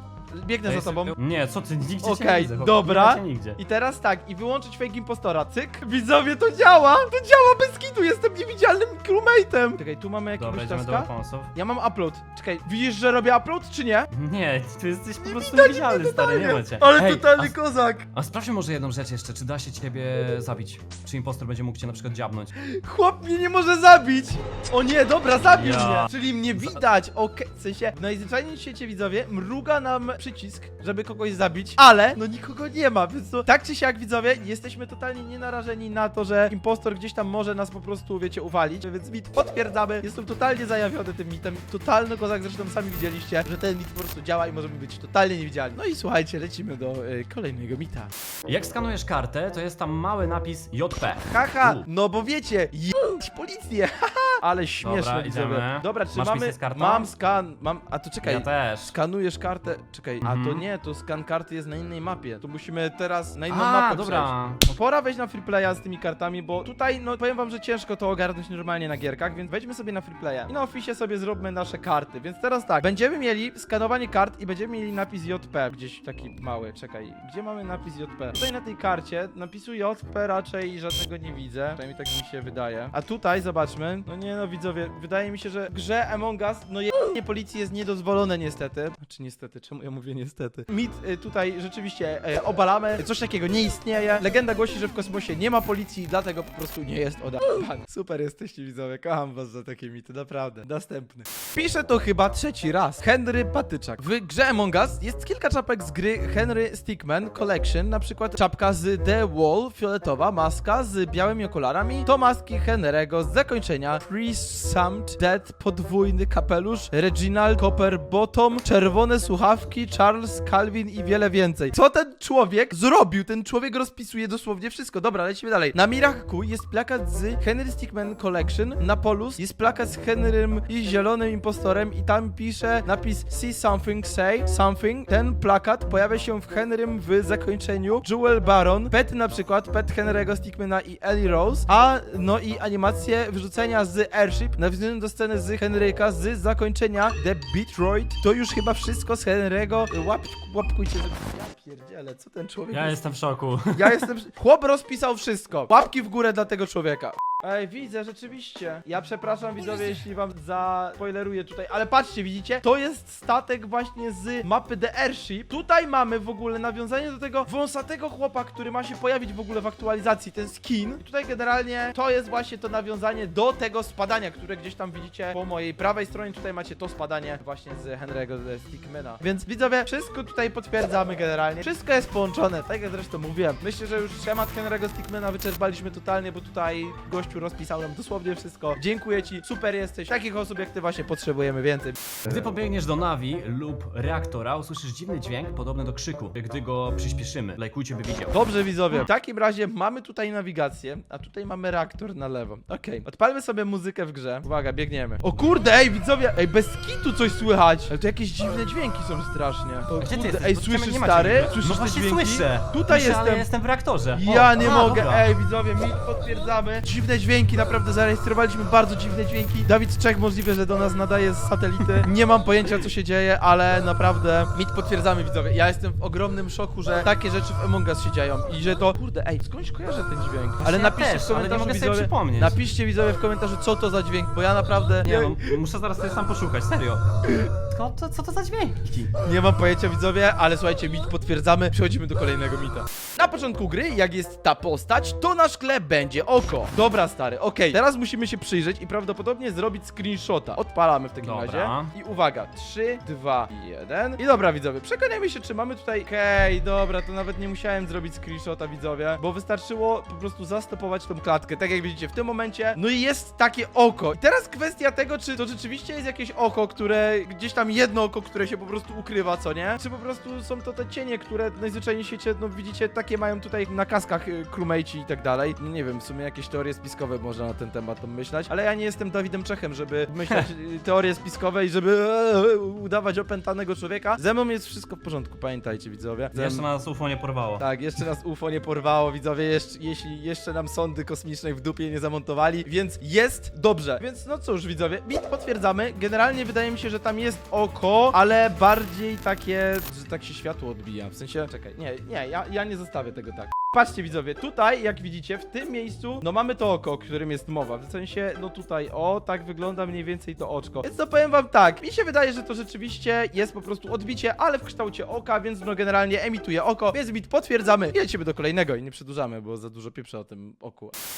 Biegnę za tobą. Nie, co ty, nigdzie cię Okej, nie widzę. chłopie, dobra. Nie ma cię nigdzie. I teraz tak, i wyłączyć fake impostora, cyk. Widzowie, to działa! To działa bez kitu, jestem niewidzialnym crewmate'em. Czekaj, tu mamy Dobra, jakiegoś idziemy do taska. weaponsów. Ja mam upload. Czekaj, widzisz, że robię upload, czy nie? Nie, ty jesteś po prostu niewidzialny, stary, nie ma cię. Ale a, kozak. a sprawdźmy może jedną rzecz jeszcze, czy da się ciebie zabić? Czy impostor będzie mógł cię na przykład dziabnąć? Chłop mnie nie może zabić! O nie, dobra, zabił Ja. mnie! Czyli mnie widać, okej, w sensie, w najzwyczajniej w świecie widzowie, mruga nam przycisk, żeby kogoś zabić, ale no nikogo nie ma, więc to tak czy siak widzowie, jesteśmy totalnie nie narażeni na to, że impostor gdzieś tam może nas po prostu, wiecie, uwalić, więc mit potwierdzamy, jestem totalnie zajawiony tym mitem, totalny kozak, zresztą sami widzieliście, że ten mit po prostu działa i możemy być totalnie niewidzialni. No i słuchajcie, lecimy do y, kolejnego mita. Jak skanujesz kartę, to jest tam mały napis JP. Haha, no bo wiecie, jeść policję, haha, ale śmieszne Dobra, widzowie. idziemy. Dobra, czy Masz mamy, misję z kartą? mam skan, mam, a to czekaj, Ja też. skanujesz kartę, czekaj, a to Mhm. nie, to skan karty jest na innej mapie. To musimy teraz na inną A, mapę dobra. przejść. Pora wejść na freeplaya z tymi kartami, bo tutaj, no powiem wam, że ciężko to ogarnąć normalnie na gierkach, więc wejdźmy sobie na freeplaya i na oficie sobie zróbmy nasze karty. Więc teraz tak, będziemy mieli skanowanie kart i będziemy mieli napis JP, gdzieś taki mały, czekaj, gdzie mamy napis JP? Tutaj na tej karcie napisu JP raczej żadnego nie widzę, przynajmniej tak mi się wydaje. A tutaj, zobaczmy, no nie no widzowie, wydaje mi się, że w grze Among Us, no je policji jest niedozwolone niestety. Znaczy niestety, czemu ja mówię niestety? Mit y, tutaj rzeczywiście e, obalamy, coś takiego nie istnieje. Legenda głosi, że w kosmosie nie ma policji, dlatego po prostu nie jest odalany. Super jesteście widzowie, kocham was za takie mity, naprawdę. Następny. Piszę to chyba trzeci raz. Henry Patyczak. W grze Among Us jest kilka czapek z gry Henry Stickman Collection, na przykład czapka z The Wall, fioletowa, maska z białymi okularami, to maski Henry'ego z zakończenia Presumed Dead, podwójny kapelusz, Reginald Copper Bottom, czerwone słuchawki, Charles Calvin i wiele więcej. Co ten człowiek zrobił? Ten człowiek rozpisuje dosłownie wszystko. Dobra, lecimy dalej. Na mirach Q jest plakat z Henry Stickman Collection, na Polus jest plakat z Henrym i zielonym impostorem i tam pisze napis See something, say something. Ten plakat pojawia się w Henrym w zakończeniu. Jewel Baron, pet na przykład, pet Henry'ego Stickmana i Ellie Rose, a no i animacje wyrzucenia z Airship, nawiązując do sceny z Henryka z zakończenia The Beatroid. To już chyba wszystko z Henry'ego. Łap, łapkujcie, żeby... Ja pierdzielę, co ten człowiek Ja jest jestem w szoku. ja jestem. Chłop rozpisał wszystko. Łapki w górę dla tego człowieka. Ej, widzę, rzeczywiście. Ja przepraszam widzowie, jeśli wam zaspoileruję tutaj, ale patrzcie, widzicie? To jest statek właśnie z mapy The Airship. Tutaj mamy w ogóle nawiązanie do tego wąsatego chłopa, który ma się pojawić w ogóle w aktualizacji, ten skin. I tutaj generalnie to jest właśnie to nawiązanie do tego spadania, które gdzieś tam widzicie po mojej prawej stronie. Tutaj macie to spadanie właśnie z Henry'ego Stickmana. Więc widzowie, wszystko tutaj potwierdzamy generalnie. Wszystko jest połączone, tak jak zresztą mówiłem. Myślę, że już temat Henry'ego Stickmana wyczerpaliśmy totalnie, bo tutaj gościu rozpisał nam dosłownie wszystko. Dziękuję ci, super jesteś. Takich osób jak ty właśnie potrzebujemy więcej. Gdy pobiegniesz do nawi lub reaktora, usłyszysz dziwny dźwięk podobny do krzyku, gdy go przyspieszymy. Lajkujcie, by widział. Dobrze widzowie, w takim razie mamy tutaj nawigację, a tutaj mamy reaktor na lewo. Okej, odpalmy sobie muzykę w grze. Uwaga, biegniemy. O kurde, ej widzowie, ej bez kitu coś słychać. Ale to jakieś dziwne dźwięki są strasznie. O, Gdzie ty kurde, jesteś? Ej, Bo słyszysz nie ma stary? Słyszysz No te właśnie dźwięki? słyszę. Tutaj Słyszę, ale jestem. jestem w reaktorze. Ja O, nie a, mogę, dobra. ej widzowie, mit potwierdzamy. Dziwne dźwięki, naprawdę zarejestrowaliśmy bardzo dziwne dźwięki. Dawid Czech możliwe, że do nas nadaje z satelity. Nie mam pojęcia co się dzieje, ale naprawdę mit potwierdzamy widzowie. Ja jestem w ogromnym szoku, że takie rzeczy w Among Us się dzieją i że to, kurde, ej, skądś kojarzę ten dźwięk. Ale ja napiszcie też, w ale nie komentarzu mogę sobie widzowie. przypomnieć. Napiszcie widzowie w komentarzu co to za dźwięk, bo ja naprawdę Nie no, muszę zaraz sobie sam poszukać, serio. Co to, co to za dźwięki? Nie mam pojęcia widzowie, ale słuchajcie, mit potwierdzamy. Przechodzimy do kolejnego mita. Na początku gry, jak jest ta postać, to na szkle będzie oko. Dobra, stary, okej. Teraz musimy się przyjrzeć i prawdopodobnie zrobić screenshota. Odpalamy w takim Dobra. razie. I uwaga, 3, 2, 1. I dobra, widzowie, przekonajmy się, czy mamy tutaj. Okej, dobra, to nawet nie musiałem zrobić screenshota, widzowie, bo wystarczyło po prostu zastopować tą klatkę. Tak jak widzicie, w tym momencie, no i jest takie oko. I teraz kwestia tego, czy to rzeczywiście jest jakieś oko, które gdzieś tam jedno oko, które się po prostu ukrywa, co nie? Czy po prostu są to te cienie, które najzwyczajniej w świecie, no widzicie, takie mają tutaj na kaskach y, crewmate'i i tak dalej. No nie wiem, w sumie jakieś teorie spiskowe można na ten temat myśleć, ale ja nie jestem Dawidem Czechem, żeby myśleć y, teorie spiskowe i żeby e, udawać opętanego człowieka. Ze mną jest wszystko w porządku, pamiętajcie widzowie. Ze Jeszcze nas UFO nie porwało. tak, jeszcze nas UFO nie porwało, widzowie, jeszcze, jeśli jeszcze nam sondy kosmicznej w dupie nie zamontowali, więc jest dobrze. Więc no cóż, widzowie, mit potwierdzamy. Generalnie wydaje mi się, że tam jest oko, ale bardziej takie, że tak się światło odbija. W sensie, czekaj, nie, nie, ja, ja nie zostawię tego tak. Patrzcie widzowie, tutaj jak widzicie, w tym miejscu, no mamy to oko, o którym jest mowa, w sensie, no tutaj, o, tak wygląda mniej więcej to oczko. Więc to powiem wam tak, mi się wydaje, że to rzeczywiście jest po prostu odbicie, ale w kształcie oka, więc no generalnie emituje oko, więc mit potwierdzamy i do kolejnego i nie przedłużamy, bo za dużo pieprza o tym oku.